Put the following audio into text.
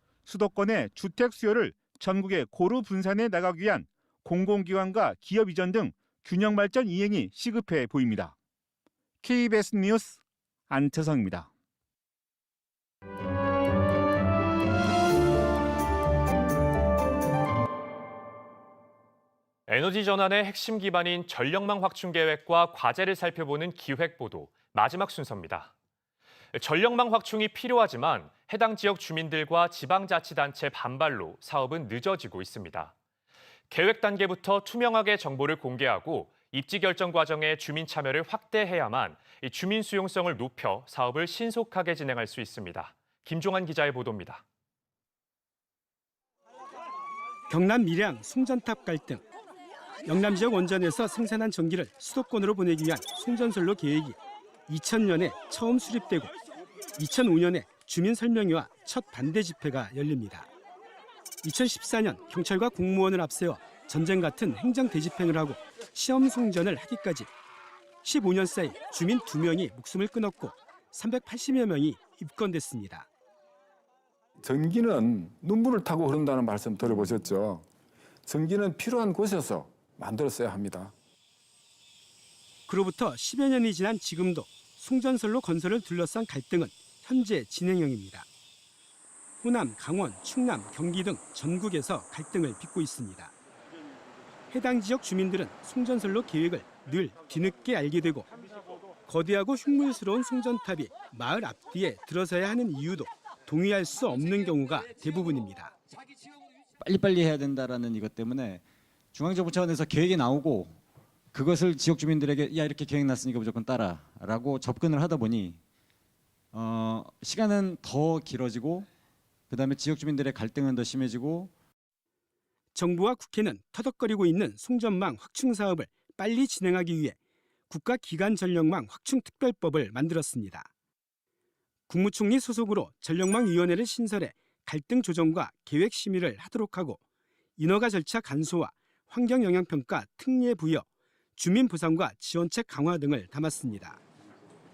수도권의 주택 수요를 전국에 고루 분산해 나가기 위한 공공기관과 기업 이전 등 균형 발전 이행이 시급해 보입니다. KBS 뉴스 안태성입니다. 에너지 전환의 핵심 기반인 전력망 확충 계획과 과제를 살펴보는 기획 보도 마지막 순서입니다. 전력망 확충이 필요하지만 해당 지역 주민들과 지방자치단체 반발로 사업은 늦어지고 있습니다. 계획 단계부터 투명하게 정보를 공개하고 입지 결정 과정에 주민 참여를 확대해야만 이 주민 수용성을 높여 사업을 신속하게 진행할 수 있습니다. 김종환 기자의 보도입니다. 경남 밀양 송전탑 갈등. 영남 지역 원전에서 생산한 전기를 수도권으로 보내기 위한 송전선로 계획이 2000년에 처음 수립되고 2005년에 주민 설명회와 첫 반대 집회가 열립니다. 2014년 경찰과 공무원을 앞세워 전쟁 같은 행정 대집행을 하고 시험 송전을 하기까지 15년 사이 주민 2명이 목숨을 끊었고 380여 명이 입건됐습니다. 전기는 눈물을 타고 흐른다는 말씀 들어보셨죠? 전기는 필요한 곳에서 만들었어야 합니다. 그로부터 10여 년이 지난 지금도 송전선로 건설을 둘러싼 갈등은 현재 진행형입니다. 호남, 강원, 충남, 경기 등 전국에서 갈등을 빚고 있습니다. 해당 지역 주민들은 송전선로 계획을 늘 뒤늦게 알게 되고 거대하고 흉물스러운 송전탑이 마을 앞뒤에 들어서야 하는 이유도 동의할 수 없는 경우가 대부분입니다. 빨리빨리 해야 된다라는 이것 때문에 중앙정부 차원에서 계획이 나오고 그것을 지역 주민들에게 야 이렇게 계획 났으니까 무조건 따라라고 접근을 하다 보니 어, 시간은 더 길어지고 그다음에 지역 주민들의 갈등은 더 심해지고 정부와 국회는 터덕거리고 있는 송전망 확충 사업을 빨리 진행하기 위해 국가 기간 전력망 확충 특별법을 만들었습니다. 국무총리 소속으로 전력망위원회를 신설해 갈등 조정과 계획 심의를 하도록 하고 인허가 절차 간소화, 환경 영향 평가 특례 부여, 주민 보상과 지원책 강화 등을 담았습니다.